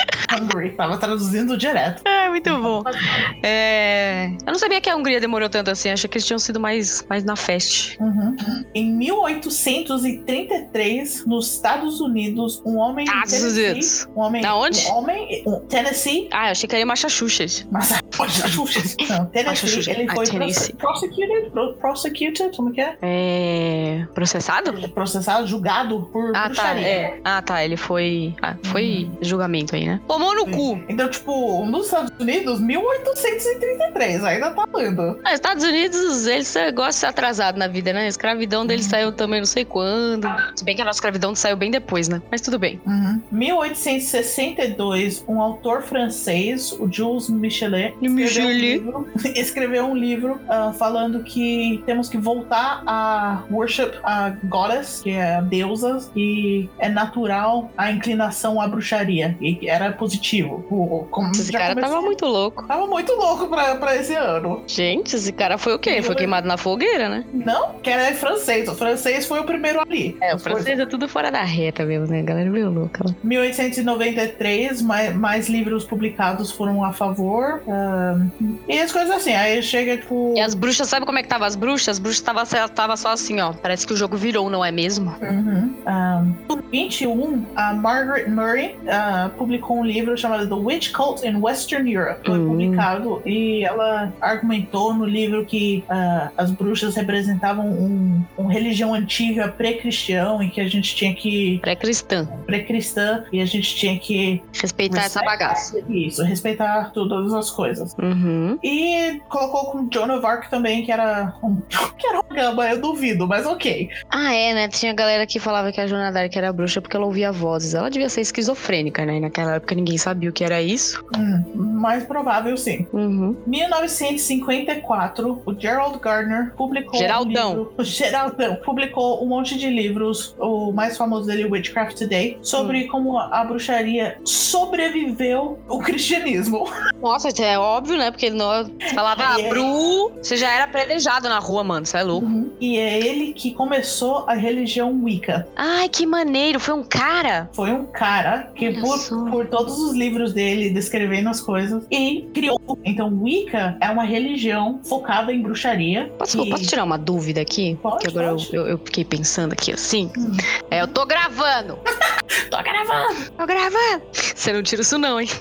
Hungary, tava traduzindo direto. É, muito bom. É... Eu não sabia que a Hungria demorou tanto assim. Achei que eles tinham sido mais, mais na festa. Uhum. Em 1833, nos Estados Unidos, um homem. Ah, em Estados Tennessee- Unidos. Um homem, Da onde? Um homem. um- Tennessee Ah, eu achei que era em Massachusetts. Mas não, Tennessee, Massachusetts. ele Ah, foi Tennessee. prose- prosecuted, pro- prosecuted, como que é? É. Processado? Processado, julgado por Ah, tá. bruxaria. É. Ah, tá. Ele foi. Ah, foi julgamento aí, né? Tomou no cu. Então, tipo, nos Estados Unidos, 1833, ainda tá lendo. Ah, Estados Unidos, eles eh, gostam de ser atrasados na vida, né? A escravidão deles saiu também não sei quando. Se bem que a nossa escravidão saiu bem depois, né? Mas tudo bem. 1862, um autor francês, o Jules Michelet, escreveu um Michelet. livro, escreveu um livro ah, falando que temos que voltar a worship a goddess, que é a deusa, e é natural a inclinação relação à bruxaria. E era positivo. O, como Esse já cara começou- tava muito louco. Tava muito louco pra, pra esse ano. Gente, esse cara foi o quê? Eu- Foi queimado na fogueira, né? Não, que era francês. O francês foi o primeiro ali. É, o francês é tudo fora da reta mesmo, né? A galera meio louca. 1893, mais, mais livros publicados foram a favor. ahn, e as coisas assim, aí chega tipo. E as bruxas, sabe como é que tava as bruxas? As bruxas tava, tava só assim, ó. Parece que o jogo virou, não é mesmo? Uhum. Ahn, no 21, a Margaret Murray ah, publicou um livro chamado The Witch Cult in Western Europe. Foi Hum. publicado e ela argumentou no livro que ah, as bruxas representavam um, uma religião antiga pré-cristião e que a gente tinha que Pré-cristã. pré-cristã e a gente tinha que Respeitar essa bagaça. isso, respeitar todas as coisas. Uhum. E colocou com Joan of Arc também, que era um, que era um gama, eu duvido, mas ok. Ah, é, né? Tinha galera que falava que a Joana Dark era bruxa porque ela ouvia vozes. Ela devia ser esquizofrênica, né? E Naquela época ninguém sabia o que era isso. Hum, mais provável sim. Uhum. 1954, o Gerald Gardner publicou. Geraldão. Um livro, o Geraldão publicou um monte de livros, o mais famoso dele, Witchcraft Today, sobre como a bruxaria sobreviveu o cristianismo. Nossa, é óbvio, né? Porque nós falava, ah, É. Bru, você já era predejado na rua, mano. Você é louco. E é ele que começou a religião Wicca. Ai, que maneiro. Foi um cara. Foi um cara que, Olha por, só. por todos os livros dele, descrevendo as coisas, e criou. Então, Wicca é uma religião focada em bruxaria. Posso, e- posso tirar uma dúvida aqui? Pode, que agora eu, pode. eu- eu fiquei pensando aqui assim. Hum. É, eu tô gravando. Tô gravando! Tô gravando. Você não tira isso, não, hein?